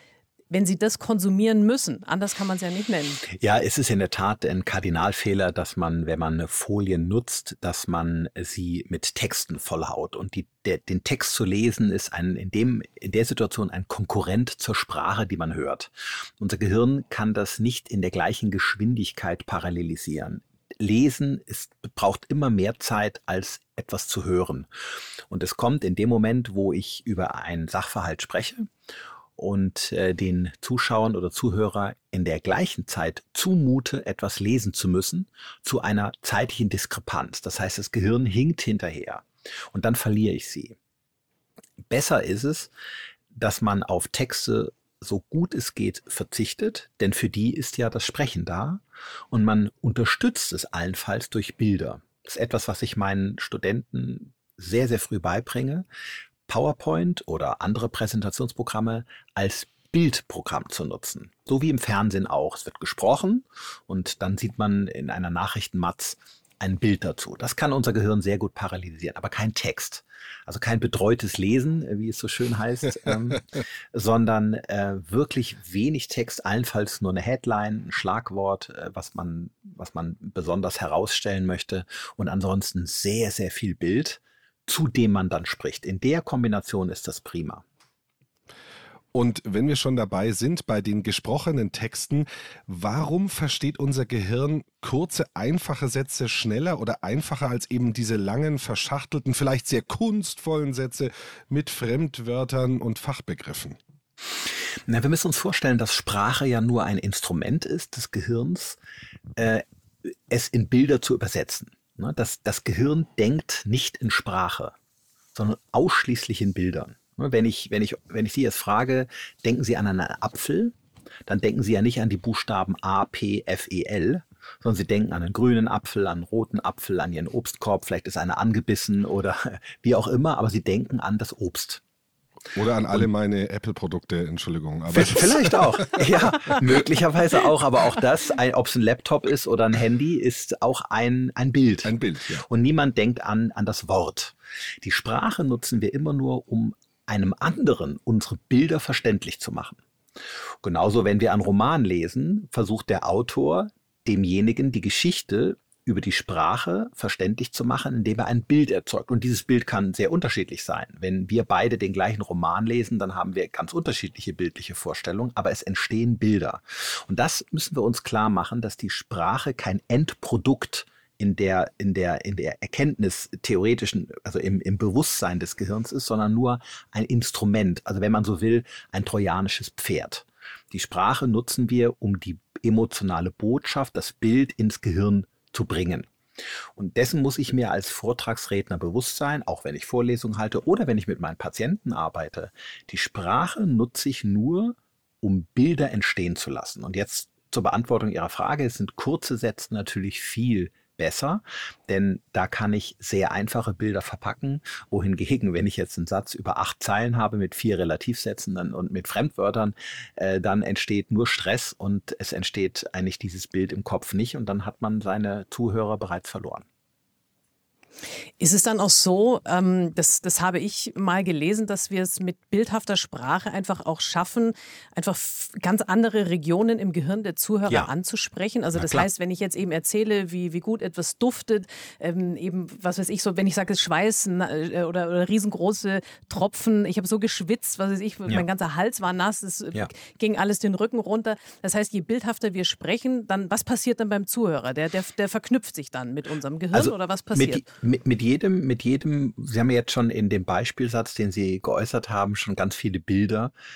wenn sie das konsumieren müssen. Anders kann man es ja nicht nennen. Ja, es ist in der Tat ein Kardinalfehler, dass man, wenn man Folien nutzt, dass man sie mit Texten vollhaut. Und die, der, den Text zu lesen ist ein, in, dem, in der Situation ein Konkurrent zur Sprache, die man hört. Unser Gehirn kann das nicht in der gleichen Geschwindigkeit parallelisieren. Lesen ist, braucht immer mehr Zeit als etwas zu hören. Und es kommt in dem Moment, wo ich über einen Sachverhalt spreche und äh, den Zuschauern oder Zuhörer in der gleichen Zeit zumute, etwas lesen zu müssen, zu einer zeitlichen Diskrepanz. Das heißt, das Gehirn hinkt hinterher und dann verliere ich sie. Besser ist es, dass man auf Texte so gut es geht verzichtet, denn für die ist ja das Sprechen da und man unterstützt es allenfalls durch Bilder. Das ist etwas, was ich meinen Studenten sehr, sehr früh beibringe, PowerPoint oder andere Präsentationsprogramme als Bildprogramm zu nutzen. So wie im Fernsehen auch. Es wird gesprochen und dann sieht man in einer Nachrichtenmatz ein Bild dazu. Das kann unser Gehirn sehr gut paralysieren, aber kein Text. Also kein betreutes Lesen, wie es so schön heißt, ähm, sondern äh, wirklich wenig Text, allenfalls nur eine Headline, ein Schlagwort, äh, was, man, was man besonders herausstellen möchte und ansonsten sehr, sehr viel Bild zu dem man dann spricht. In der Kombination ist das prima. Und wenn wir schon dabei sind bei den gesprochenen Texten, warum versteht unser Gehirn kurze, einfache Sätze schneller oder einfacher als eben diese langen, verschachtelten, vielleicht sehr kunstvollen Sätze mit Fremdwörtern und Fachbegriffen? Na, wir müssen uns vorstellen, dass Sprache ja nur ein Instrument ist des Gehirns, äh, es in Bilder zu übersetzen. Ne? Das, das Gehirn denkt nicht in Sprache, sondern ausschließlich in Bildern. Ne? Wenn ich, wenn ich, wenn ich Sie jetzt frage, denken Sie an einen Apfel, dann denken Sie ja nicht an die Buchstaben A, P, F, E, L, sondern Sie denken an einen grünen Apfel, an einen roten Apfel, an Ihren Obstkorb, vielleicht ist einer angebissen oder wie auch immer, aber Sie denken an das Obst. Oder an alle meine Apple-Produkte, Entschuldigung. Aber vielleicht auch. Ja, möglicherweise auch. Aber auch das, ob es ein Laptop ist oder ein Handy, ist auch ein, ein Bild. Ein Bild, ja. Und niemand denkt an, an das Wort. Die Sprache nutzen wir immer nur, um einem anderen unsere Bilder verständlich zu machen. Genauso, wenn wir einen Roman lesen, versucht der Autor demjenigen die Geschichte über die Sprache verständlich zu machen, indem er ein Bild erzeugt. Und dieses Bild kann sehr unterschiedlich sein. Wenn wir beide den gleichen Roman lesen, dann haben wir ganz unterschiedliche bildliche Vorstellungen, aber es entstehen Bilder. Und das müssen wir uns klar machen, dass die Sprache kein Endprodukt in der, in der, in der Erkenntnis theoretischen, also im, im Bewusstsein des Gehirns ist, sondern nur ein Instrument. Also wenn man so will, ein trojanisches Pferd. Die Sprache nutzen wir, um die emotionale Botschaft, das Bild ins Gehirn zu bringen. Und dessen muss ich mir als Vortragsredner bewusst sein, auch wenn ich Vorlesungen halte oder wenn ich mit meinen Patienten arbeite. Die Sprache nutze ich nur, um Bilder entstehen zu lassen. Und jetzt zur Beantwortung Ihrer Frage, es sind kurze Sätze natürlich viel besser, denn da kann ich sehr einfache Bilder verpacken, wohingegen, wenn ich jetzt einen Satz über acht Zeilen habe mit vier Relativsätzen und mit Fremdwörtern, äh, dann entsteht nur Stress und es entsteht eigentlich dieses Bild im Kopf nicht und dann hat man seine Zuhörer bereits verloren. Ist es dann auch so, ähm, das, das habe ich mal gelesen, dass wir es mit bildhafter Sprache einfach auch schaffen, einfach ganz andere Regionen im Gehirn der Zuhörer ja. anzusprechen? Also das heißt, wenn ich jetzt eben erzähle, wie, wie gut etwas duftet, ähm, eben, was weiß ich, so, wenn ich sage, es Schweiß äh, oder, oder riesengroße Tropfen, ich habe so geschwitzt, was weiß ich, ja. mein ganzer Hals war nass, es ja. ging alles den Rücken runter. Das heißt, je bildhafter wir sprechen, dann was passiert dann beim Zuhörer? Der, der, der verknüpft sich dann mit unserem Gehirn also oder was passiert? Mit, mit jedem, mit jedem, Sie haben jetzt schon in dem Beispielsatz, den Sie geäußert haben, schon ganz viele Bilder